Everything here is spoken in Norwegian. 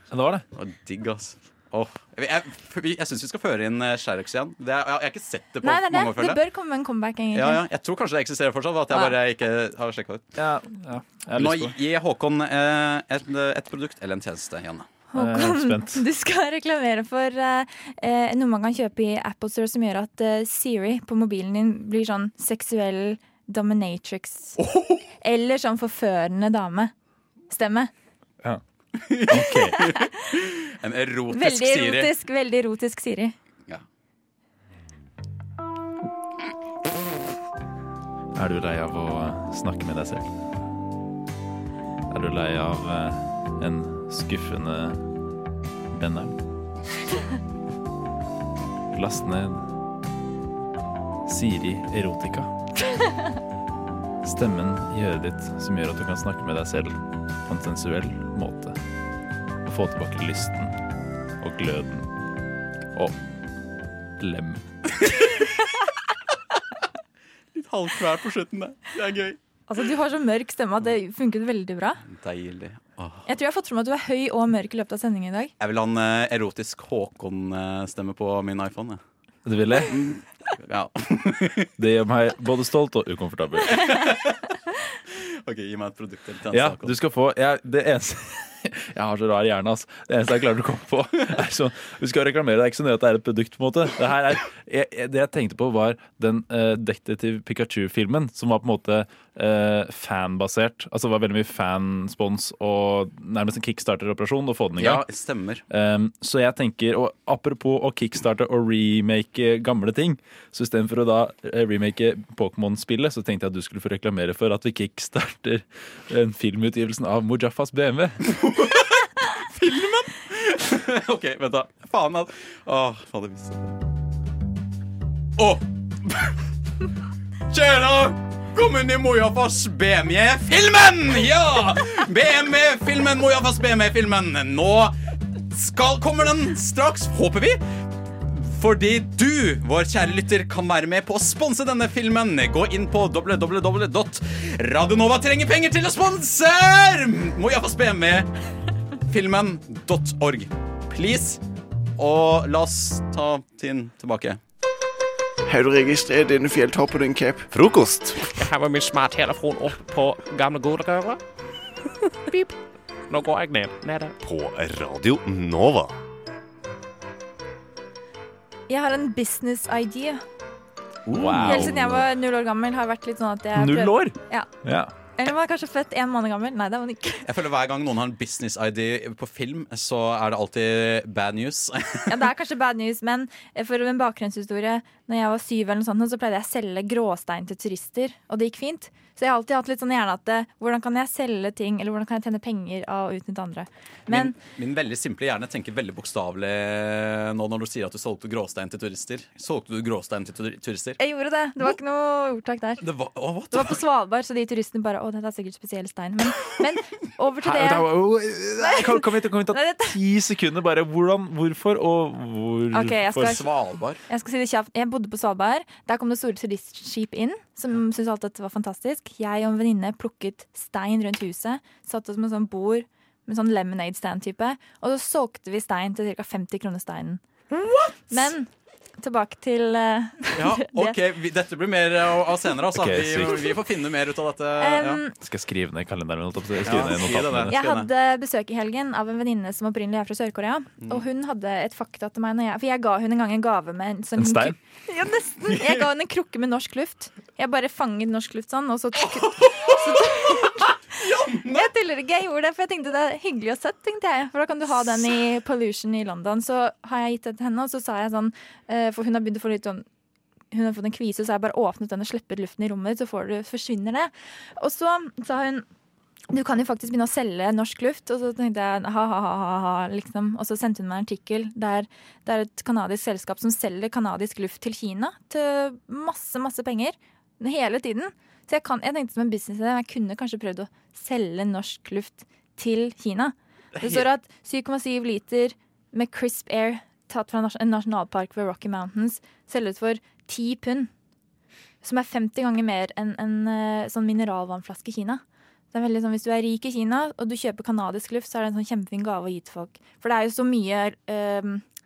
Ja, det var det. Det var digg, ass. Åh. Jeg, jeg, jeg syns vi skal føre inn eh, Sherrox igjen. Det, er- jeg, jeg har ikke sett det på Nei, det er mange det. år. Det føler jeg. bør komme en comeback. egentlig. Ja, ja. Jeg tror kanskje det eksisterer fortsatt. At jeg Ja. bare ikke har sjekket ut Ja, ja. Jeg har Nå lyst på det. gir Håkon eh, et, et produkt eller en tjeneste, Janne. Eh, Jeg er spent. Du skal reklamere for eh, eh, noe man kan kjøpe i Apple Store som gjør at eh, Siri på mobilen din blir sånn seksuell dominatrix. Eller sånn forførende dame. Stemme. En erotisk Veldig Siri. erotisk, veldig erotisk Siri. Ja. Er du lei av å eh, snakke med deg selv? Er du lei av eh, en skuffende benderen? Last ned Siri Erotica. Stemmen i øret ditt som gjør at du kan snakke med deg selv på en sensuell måte. Og få tilbake lysten og gløden og lem. Litt halvkvær på slutten, det. Det er gøy. Altså, du har så mørk stemme at det funket veldig bra. Deilig. Åh. Jeg tror jeg har fått for meg at du er høy og mørk i løpet av sendingen i dag. Jeg vil ha en eh, erotisk Håkon-stemme på min iPhone. Jeg. Du ville? Ja. Det gjør meg både stolt og ukomfortabel. OK, gi meg et produkt eller tjeneste. Ja, Håkon. du skal få jeg, Det eneste Jeg har så rar hjerne, altså. Det eneste jeg klarer å komme på, er sånn Du skal reklamere, det er ikke så nøye at det er et produkt, på en måte. Det, her er, jeg, jeg, det jeg tenkte på, var den uh, Detektiv Pikachu-filmen, som var på en måte eh, fanbasert. Altså det var veldig mye fanspons og nærmest en kickstarter-operasjon å få den i ja, gang. stemmer. Um, så jeg tenker, og apropos å kickstarte og remake gamle ting, så istedenfor å da eh, remake Pokémon-spillet, så tenkte jeg at du skulle få reklamere for at vi kickstarter en filmutgivelsen av Mujaffas BMW. OK, vent, da. Faen, altså. Åh, fader visste Å! Tjena! Kom inn i Mojafass BME-filmen! Ja! BME-filmen, Mojafass BME-filmen. Nå skal, kommer den straks, håper vi. Fordi du, vår kjære lytter, kan være med på å sponse denne filmen. Gå inn på www.radionova trenger penger til å sponse Mojafass BME-filmen.org. Please. Og la oss ta tiden tilbake. Har du registrert denne fjelltoppen din, Cap? Frokost. Jeg hever min smarttelefon opp på gamle godrøret. Pip. Nå går jeg ned. Nede. På Radio Nova. Jeg har en business idea. Helt siden jeg var null år gammel har jeg vært litt sånn at jeg Null år? Ja. Ja. Eller var jeg kanskje født en måned gammel. Nei, det var den ikke. Jeg føler Hver gang noen har en business idea på film, så er det alltid bad news. Ja, det er kanskje bad news, men eh, for en bakgrunnshistorie Når jeg var syv, eller noe sånt, så pleide jeg å selge gråstein til turister, og det gikk fint. Så jeg har alltid hatt litt sånn i hjernen at eh, hvordan kan jeg selge ting, eller hvordan kan jeg tjene penger av å utnytte andre. Men min, min veldig simple hjerne tenker veldig bokstavelig nå når du sier at du solgte gråstein til turister. Solgte du gråstein til tur- turister? jeg gjorde det. Det var ikke noe ordtak der. Det var, å, what? Det var på Svalbard, så de turistene bare Å, dette er sikkert spesiell stein. Men, men over til det Her- her- Kan, kan, vi, ta- kan vi ta Nei, dette- ti sekunder bare hvordan, hvorfor og hvorfor? Ok, jeg skal- Svalbard. Jeg skal si det kjapt. Jeg bodde på Svalbard. Der kom det store turistskip inn, som syntes alt dette var fantastisk. Jeg og en venninne plukket stein rundt huset, satte oss med sånn bord med sånn lemonade stand-type, og så solgte vi stein til ca. 50 kroner steinen. Men tilbake til eh, Ja, ok, vi, Dette blir mer av av senere. Altså. Ok, vi, sykt. vi får finne mer ut av dette. ja. em, Skal jeg skrive ned i kalenderen min? holdt jeg på å Ja, si? Skrive ned i skriv det notatene der. mine. Mm. Jeg hadde besøk i helgen av en venninne som opprinnelig er fra Sør-Korea. Mm. Og hun hadde et fakta til meg. Når jeg, for jeg ga hun en gang en gave med en, sånn- En stein? Ja, nesten. Jeg ga henne en krukke med norsk luft. Jeg bare fanget norsk luft sånn, og så tok så Jeg tuller ikke, jeg gjorde det, for jeg tenkte det er hyggelig og søtt, tenkte jeg. For da kan du ha den i Pollution i London. Så har jeg gitt det til henne, og så sa jeg sånn eh, For hun har begynt å få litt sånn hun har fått en kvise, så har jeg bare åpnet den og sluppet luften i rommet, så får du, forsvinner det. Og så sa hun du kan jo faktisk begynne å selge norsk luft. Og så tenkte jeg ha-ha-ha. Liksom. Og så sendte hun meg en artikkel der det er et kanadisk selskap som selger kanadisk luft til Kina til masse, masse penger. Hele tiden. Så jeg, kan, jeg tenkte som en business jeg kunne kanskje prøvd å selge norsk luft til Kina. Det står at 7,7 liter med crisp air tatt fra nas- en nasjonalpark ved Rocky Mountains selges for 10 pund. Som er 50 ganger mer enn en eh, sånn mineralvannflaske i Kina. Det er veldig sånn, Hvis du er rik i Kina og du kjøper kanadisk luft, så er det en sånn kjempefin gave å gi til folk. For det er jo så mye øhm,